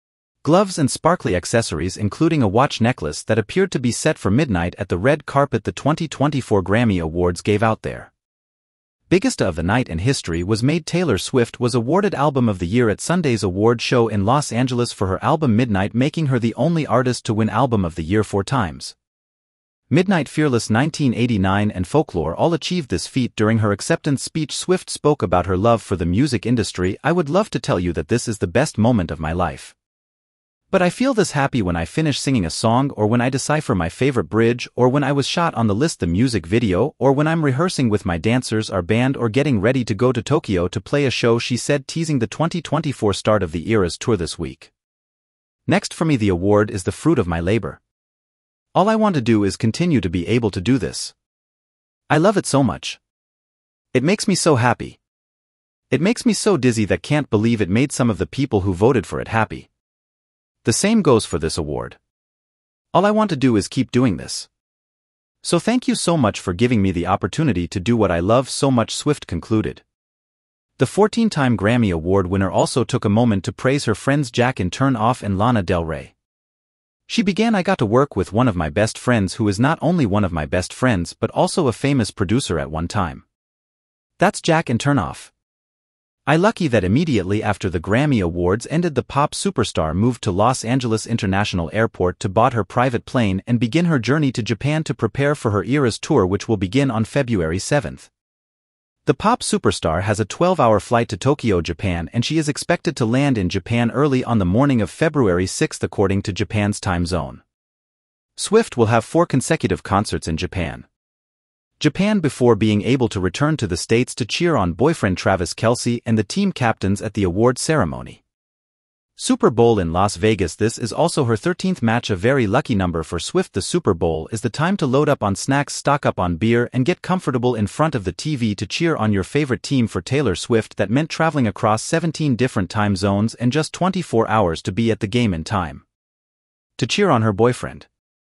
Gloves and sparkly accessories including a watch necklace that appeared to be set for midnight at the red carpet the 2024 Grammy Awards gave out there biggest of the night in history was made Taylor Swift was awarded Album of the Year at Sunday's award show in Los Angeles for her album Midnight making her the only artist to win Album of the Year four times. Midnight Fearless 1989 and Folklore all achieved this feat during her acceptance speech Swift spoke about her love for the music industry I would love to tell you that this is the best moment of my life. But I feel this happy when I finish singing a song or when I decipher my favorite bridge or when I was shot on the list the music video or when I'm rehearsing with my dancers or band or getting ready to go to Tokyo to play a show she said teasing the 2024 start of the Eras tour this week. Next for me the award is the fruit of my labor. All I want to do is continue to be able to do this. I love it so much. It makes me so happy. It makes me so dizzy that can't believe it made some of the people who voted for it happy. The same goes for this award. All I want to do is keep doing this. So thank you so much for giving me the opportunity to do what I love so much Swift concluded. The 14-time Grammy Award winner also took a moment to praise her friends Jack Antonoff and Lana Del Rey. She began I got to work with one of my best friends who is not only one of my best friends but also a famous producer at one time. That's Jack Antonoff. I lucky that immediately after the Grammy Awards ended the pop superstar moved to Los Angeles International Airport to board her private plane and begin her journey to Japan to prepare for her Eras tour which will begin on February 7th. The pop superstar has a 12-hour flight to Tokyo, Japan and she is expected to land in Japan early on the morning of February 6 according to Japan's time zone. Swift will have four consecutive concerts in Japan. Japan before being able to return to the States to cheer on boyfriend Travis Kelce and the team captains at the award ceremony. Super Bowl in Las Vegas This is also her 13th match a very lucky number for Swift The Super Bowl is the time to load up on snacks stock up on beer and get comfortable in front of the TV to cheer on your favorite team for Taylor Swift that meant traveling across 17 different time zones and just 24 hours to be at the game in time. To cheer on her boyfriend.